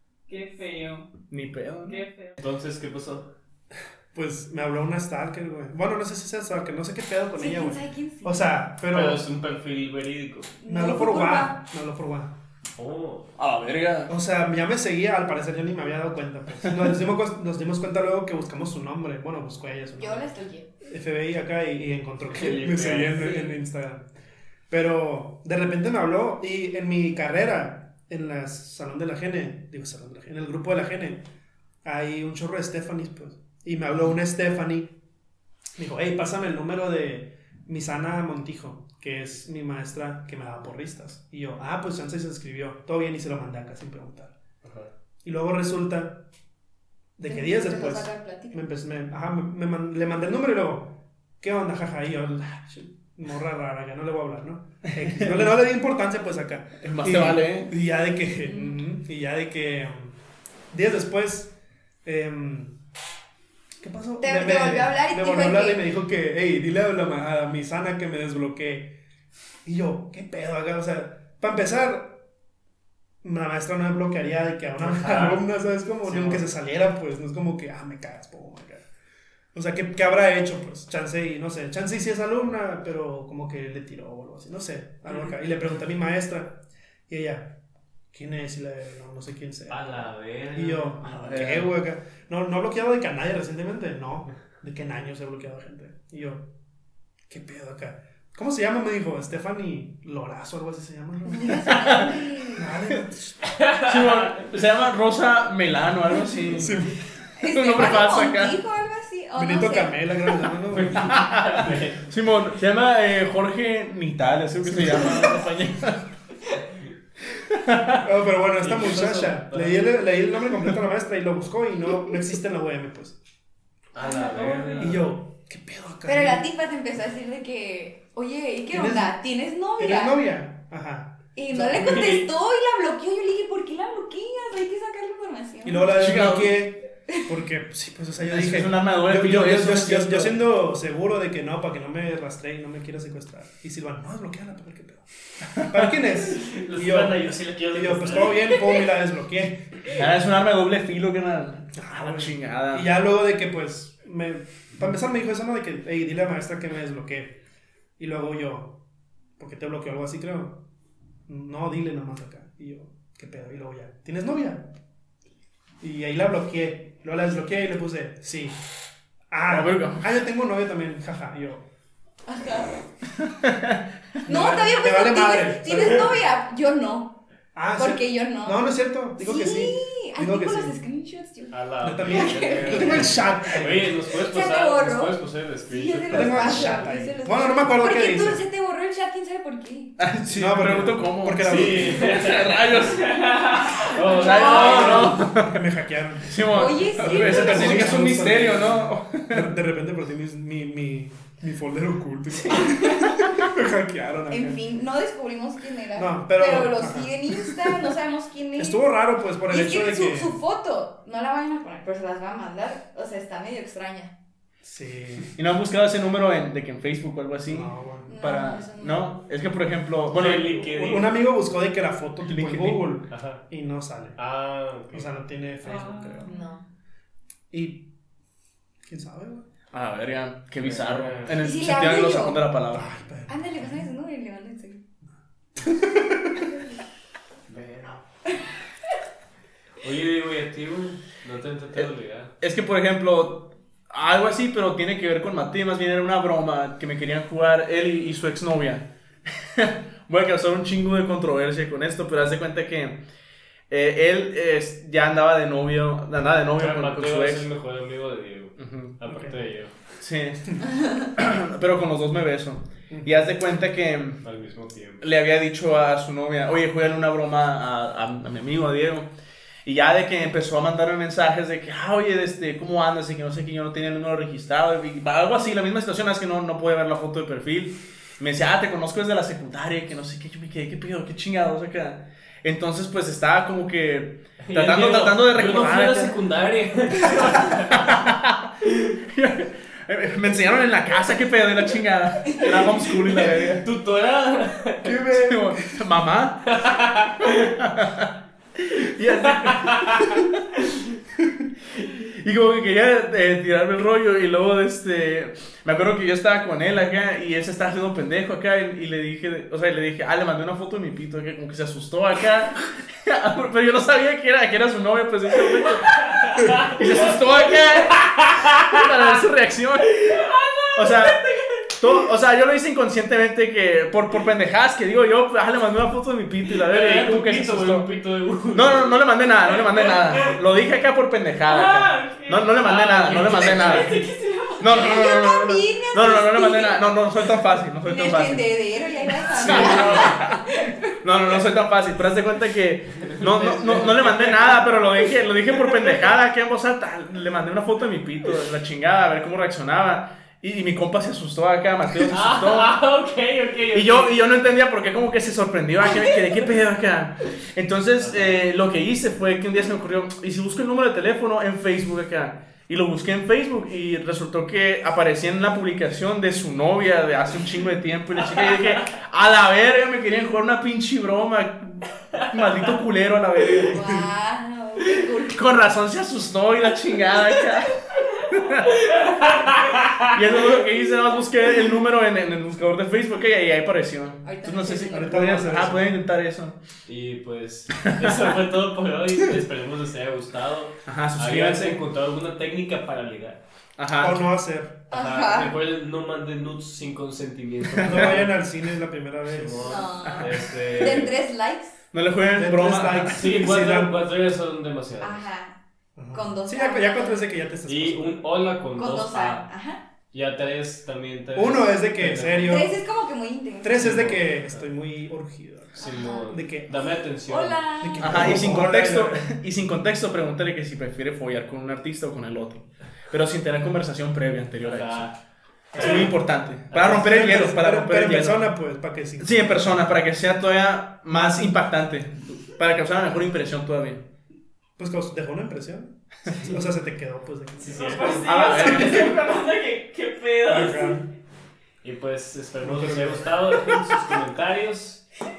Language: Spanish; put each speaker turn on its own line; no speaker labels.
Qué feo,
Ni pedo, ¿no?
qué feo.
Entonces, ¿qué pasó?
Pues me habló una stalker, güey. Bueno, no sé si sea stalker, no sé qué pedo con
Sí,
ella,
quién
güey.
sabe quién sí.
O sea, pero
Pero es un perfil verídico.
me habló
No,
por
fue
WhatsApp. Me habló por WhatsApp.
Oh.
A la verga.
O sea, ya me seguía, al parecer yo ni me había dado cuenta. pues. Nos dimos, cu- nos dimos cuenta luego que buscamos su nombre. Bueno, buscó ella su
WhatsApp. Yo la
nombre.
estoy
FBI acá y, y encontró
El
que me seguía en,
FBI.
en Instagram. Pero de repente me habló y en mi carrera, en la Salón de la Gene, digo Salón de la Gene, en el grupo de la Gene, hay un chorro de Stephanie, pues. Y me habló una Stephanie. Me dijo, hey, pásame el número de Misana Montijo, que es mi maestra que me daba porristas. Y yo, ah, pues chance se inscribió. Todo bien y se lo mandé acá sin preguntar.
Ajá.
Y luego resulta de que días después me empecé- me- ajá, me- me man- le mandé el número y luego, ¿qué onda, jaja? Y yo, "Ah, shit, morra rara, ya no le voy a hablar, ¿no? X, No le, no le di importancia, pues acá.
Más
y,
te vale, ¿eh?
Y ya de que, ujú, y ya de que, um, días después, em, ¿qué pasó?
Te-
Me-
te
me-
volvió a hablar y
me
te
volvió a
dijo
hablar
que-
y me dijo que, hey, dile a, la ma- a mi sana que me desbloquee. Y yo, ¿qué pedo acá? O sea, para empezar... La maestra no me bloquearía de que a una
Ajá.
alumna, ¿sabes? Como
Sí,
ni aunque
bueno.
se saliera, pues no es como que, ah, me cagas, pum, me cagas. O sea, ¿qué, qué habrá hecho? Pues chance y no sé, chance y sí es alumna, pero como que le tiró o algo así, no sé, algo acá. Y le pregunté a mi maestra y ella, ¿quién es? Y le, no, no sé quién
A
sea.
la verga.
Y yo,
Ah,
¿qué, güey? acá? No, no ha bloqueado de que a nadie recientemente, no. ¿De qué años he bloqueado a gente? Y yo, ¿qué pedo acá? ¿Cómo se llama? Me dijo, Stephanie Lorazo, algo así se llama. ¿no? Madre,
Simón, se llama Rosa Melano, algo así.
sí.
este,
Un hombre pasa acá.
Contigo, algo así. o Oh, no
Benito
sé.
Camela, creo que se llama, ¿no, güey?
Simón, se llama eh, Jorge Nital, así que se llama en español.
No, pero bueno, esta
¿Y qué
muchacha,
pasó?
le di, el, le di el nombre completo a la maestra y lo buscó y no, no existe en la UM, pues.
A la verga.
Y yo, ¿qué pedo acá?
Pero la tipa te empezó a decir de que, oye, ¿y qué
¿Tienes-
onda? ¿Tienes novia?
¿Tienes novia? Ajá.
Y no le contestó y la bloqueó. Yo le dije, ¿por qué la bloqueas? Hay que sacar la información.
Y luego la
Chica,
desbloqueé porque, pues, sí, pues, o sea, yo
Es
dije...
un arma de doble
yo,
filo,
yo- yo-
eso
yo-
es
yo-
cierto.
yo siendo seguro de que no, para que no me rastree y no me quiera secuestrar. Y Silvana, no, desbloqueala, para ver qué pedo. ¿Para quién es?
Los
Y yo,
manda, yo sí le quiero
y yo, pues
demostrar.
todo bien, pum, y la desbloqueé.
Ah, es un arma de doble filo, que nada.
Ah,
Ah, la
güey.
chingada.
Y ya luego de que, pues, me, para empezar me dijo eso, ¿no? De que, hey, dile a la maestra que me desbloquee. Y luego yo, ¿por qué te bloqueó algo así, creo? No, dile nomás acá. Y yo, ¿qué pedo? Y luego ya, ¿tienes novia? Y ahí la bloqueé. Luego la desbloqueé y le puse, sí. Ah,
La verga.
ah yo tengo novia también, jaja. Y yo,
No, está bien,
Me
pues,
vale
¿tienes,
madre.
¿tienes novia? Yo no.
ah, sí.
Porque yo no.
No, no es cierto. Digo que sí.
Ahí tengo
Digo que
los
sí.
screenshots, yo.
A la
Yo también.
verga.
Yo tengo el chat.
Oye, ¿nos puedes
Se me
pasar? ¿Nos
borró.
puedes pasar el
Sí, ya
screenshot?
se
Yo
los
tengo el
paso,
chat
yo
ahí.
se los
Bueno, no me
paso.
acuerdo
Porque
qué
tú
dice.
se te borró el chat, quién sabe por qué.
Ah, sí,
No,
me
porque-
pregunto cómo.
porque la-
Sí.
Rayos.
Oh,
No, no.
Me hackearon.
Simón.
Oye, sí,
Ese
no.
pertenece que es un misterio, ¿no?
De, de repente perdí mi, mi, mi, mi folder oculto. Lo hackearon. acá.
En fin, no descubrimos quién era.
No, pero-
lo
ajá.
sigue en Insta, no sabemos quién es.
Estuvo raro, pues, por
y
el
es
hecho
que,
de
su,
que.
su foto no la vayan a poner, pero se las va a mandar. O sea, está medio extraña.
Sí.
¿Y no han buscado ese número en, de que en Facebook o algo así?
No, bueno.
para...
eso
No, es que por ejemplo... Bueno,
Bueno, el LinkedIn.
Un amigo buscó de que era foto tipo en
LinkedIn.
Google
Ajá.
y no sale.
Ah, ok.
O sea, no tiene Facebook,
Ah.
creo.
No.
y...
¿Quién sabe, güey?
A la Ah, verga, qué bizarro.
Eh.
En el
¿Y si le
sentido
hablo
anglosajón
yo?
de la palabra.
Ay, pero-
Ándale, pasan ese número y le mandan seguir.
Verga. Oye, digo, ¿y a ti, güey? No te intenté
Eh,
obligar.
Es que, por ejemplo, algo así, pero tiene que ver con Matías. Más bien era una broma que me querían jugar él y, y su exnovia. Voy a causar un chingo de controversia con esto, pero hace cuenta que eh, él es- ya andaba de novio, andaba de novio con, con su
Mateo es el
ex.
mejor amigo de Diego.
Ujú,
Aparte
Ok.
de yo,
Sí. pero con los dos me beso. Y haz de cuenta que
al mismo tiempo.
le había dicho a su novia, oye, juegan una broma a, a- a mi amigo, a Diego. Y ya de que empezó a mandarme mensajes de que, ah, oye, este, ¿cómo andas? Y que no sé qué, yo no tenía el número registrado. Y algo así, la misma situación, es que no, no pude ver la foto de perfil. Y me decía, ah, te conozco desde la secundaria, que no sé qué, yo me quedé, qué pedo, qué chingados acá. Entonces, pues estaba como que tratando,
Diego,
tratando de
Yo no
recordar. eh,
fui a la
acá.
secundaria.
eh, me enseñaron en la casa, qué pedo, de la chingada. Era homeschooling, la verga.
Tutora.
¿Qué ve?
Sí, bueno, Mamá. y así. Y como que quería eh, tirarme el rollo y luego este, me acuerdo que yo estaba con él acá y él se estaba haciendo pendejo acá y, y le dije, o sea, y le dije, ah, le mandé una foto de mi pito que como que se asustó acá, pero yo no sabía que era, que era su novia, pues en ese momento. y se asustó acá para ver su reacción. O sea, todo- o sea, yo lo hice inconscientemente que por, por pendejadas que digo yo, ah, le mandé una foto de mi pito y la verga, y como que se
pito, Eh, güey,
asustó.
un pito de Hugo.
No, no, no le mandé nada, no le mandé nada. Lo dije acá por pendejada. acá.
Ah, ok.
No, no le mandé
Ah,
nada, no le mandé nada.
Pensé que sí
No,
la-
no, no, no, no, no, no.
también me
No, no, no, no le
asusté.
mandé nada. No, no, no soy tan fácil, no soy
En
tan
el
fácil.
tendedero ya iba a
Sí, No, no, no, no soy tan fácil. Pero haz de cuenta que no, no, no, no le mandé nada, pero lo dije, lo dije por pendejada, que en voz alta. Le mandé una foto de mi pito, de la chingada, a ver cómo reaccionaba. Y, y mi compa se asustó acá, Mateo se asustó.
Ah, ok, ok.
Y yo, y yo no entendía por qué como que se sorprendió, ah, que me quedé, ¿qué pedo acá? Entonces, eh, lo que hice fue que un día se me ocurrió, y si busco el número de teléfono en Facebook acá, y lo busqué en Facebook, y resultó que aparecía en la publicación de su novia de hace un chingo de tiempo, y le chica, y dije, a la verga, me querían jugar una pinche broma, maldito culero a la verga.
Wow, qué cool.
Con razón se asustó y la chingada acá. y eso es lo que hice, nada más busqué el número en, en el buscador de Facebook y ahí apareció. Entonces no sé si...
Ahorita
voy a hacer
Ah,
eso.
pueden intentar eso.
Y pues, eso fue todo por hoy. Esperemos les haya gustado.
Ajá,
Habíanse encontrado alguna técnica para ligar.
Ajá.
O no hacer.
Ajá.
Ajá.
Recuerden, no manden nudes sin consentimiento.
No vayan al cine la primera vez.
Simón,
No.
Este,
Den tres likes.
No le jueguen
Den
broma.
tres likes.
Sí,
Sí,
cuatro,
dan-
cuatro ya son demasiados.
Ah. Ajá.
Ajá.
Con dos
Sí, ya, ya cuatro es de que ya te estás.
Y
pasando.
un hola con,
Con
dos,
dos
A.
A.
ah.
Ajá.
Ya tres también. Tres.
Uno es de que, serio.
Tres es como que muy intenso.
Tres es de que estoy muy urgido.
Simón.
¿De qué?
Dame atención.
Hola.
De que-
Ajá, y sin
Hola,
contexto,
hola.
y sin contexto, pregúntale que si prefiere follar con un artista o con el otro. Pero sin tener conversación previa anterior a
Hola.
eso. Es muy importante. Para romper el hielo, para
Pero-
romper el
Pero en
hielo.
persona, pues, para que sí.
Sí, en persona, para que sea todavía más impactante. Para causar una mejor impresión todavía.
Pues como dejó una impresión. O sea, se te quedó, pues. De que...
Sí, sí.
No, pues sí,
Ah,
o sea,
eh.
me estoy preguntando que- qué pedo.
Ajá.
Y pues esperemos que les haya gustado. Dejen sus comentarios.